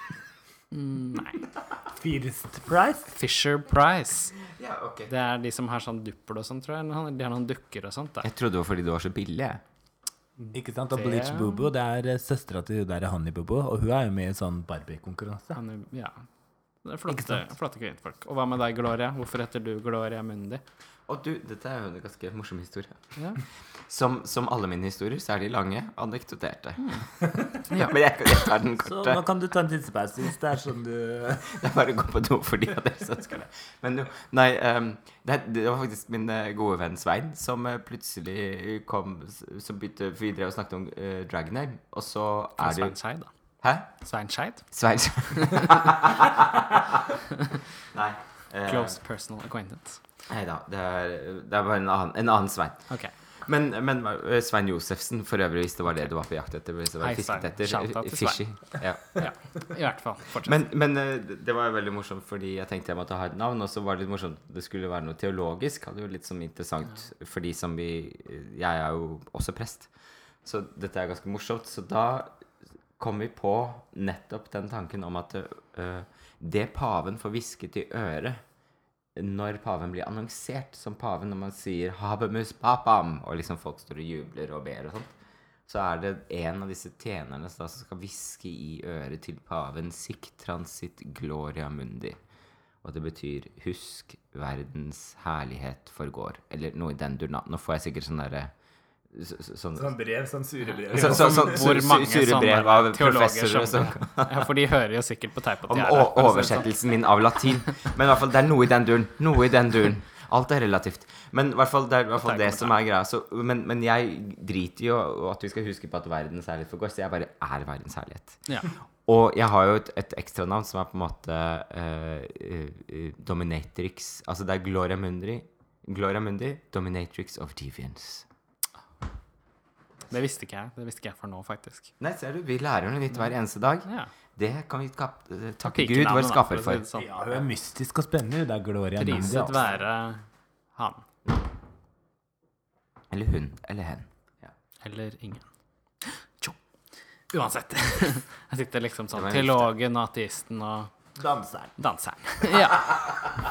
First Price. Fisher Price. Ja, ok. Det er de som har sånn duppel og sånn, tror jeg. eller noe. De har noen dukker og sånt. da. Jeg trodde det var fordi det var så billig. jeg. Ikke sant? Og Det- Bleach Bobo, det er eh, søstera til hun der Honey Bobo, og hun er jo med i sånn Barbie-konkurranse. Han, er- ja. Det er flotte, flotte kvinnfolk. Og hva med deg, Gloria? Hvorfor heter du Gloria Mundi? Og du, dette er jo en ganske morsom historie. Ja. Som, som alle mine historier, så er de lange, anekdoterte. Ja. Men jeg, jeg tar den Så Sånn nå korte. kan du ta en tidspause hvis det er sånn du Jeg bare går på do for de av dere som ønsker det. Men jo, nei, ehm, det, det var faktisk min eh, gode venn Svein som eh, plutselig kom s- Som begynte for vi drev og snakket om eh, Dragon Name, og så er det Svein jo Skeid, da. Hæ? Svein Skeid. Svein Nei. eh, Close personal acquaintance. nei da. Det er, det er bare en annen, en annen Svein. Ok. Men, men eh, Svein Josefsen, for øvrig, hvis det var det du var på jakt etter. Hvis det var Hei, fisket Svein. etter Shout out eh, til Fishy. Svein. Ja. Ja. I hvert fall. Fortsett. Men, men eh, det var jo veldig morsomt, fordi jeg tenkte jeg måtte ha et navn. Og så var det litt morsomt det skulle være noe teologisk. Hadde jo litt sånn interessant for de som vi Jeg er jo også prest, så dette er ganske morsomt. Så da kom vi på nettopp den tanken om at eh, det paven får hvisket i øret når paven blir annonsert som paven, når man sier 'Habemus papam', og liksom folk står og jubler og ber og sånt, så er det en av disse tjenerne da, som altså skal hviske i øret til paven 'Sic transit gloria mundi'. Og det betyr 'Husk verdens herlighet forgår', eller noe i den durna. Nå får jeg sikkert sånn derre så, så, sånn, Sånn brev, sånn sure brev. så, så, så, Hvor mange sure brev sånne av teologer professorer som som Ja, for de hører jo sikkert på teip at om de er der. for å si o- det sånn. oversettelsen min av latin. Men i hvert fall, det er noe i den duren. Noe i den duren. Alt er relativt. Men i hvert fall, det er i hvert fall det som er greia. Så, men, men jeg driter jo i at vi skal huske på at verdens herlighet forgår, så jeg bare er verdens herlighet. Ja. Og jeg har jo et, et ekstranavn som er på en måte eh, eh, eh, Dominatrix. Altså det er Gloria Mundi, Gloria Mundi, Dominatrix of Deviance. Det visste ikke jeg. Det visste ikke jeg for nå, faktisk. Nei, ser du, vi lærer noe nytt hver eneste dag. Ja. Det kan vi kap eh, takke Gud, Pikenavnet, vår da, skaper, for å si for. det sånn. Ja, hun er mystisk og spennende, hun der Gloria Mundi. Priset altså. være han. sånn. Eller hun. Eller hen. Eller ingen. Tjo. Uansett. Jeg sitter liksom sånn Det var en Teologen og ateisten og Danseren. danseren. Ja.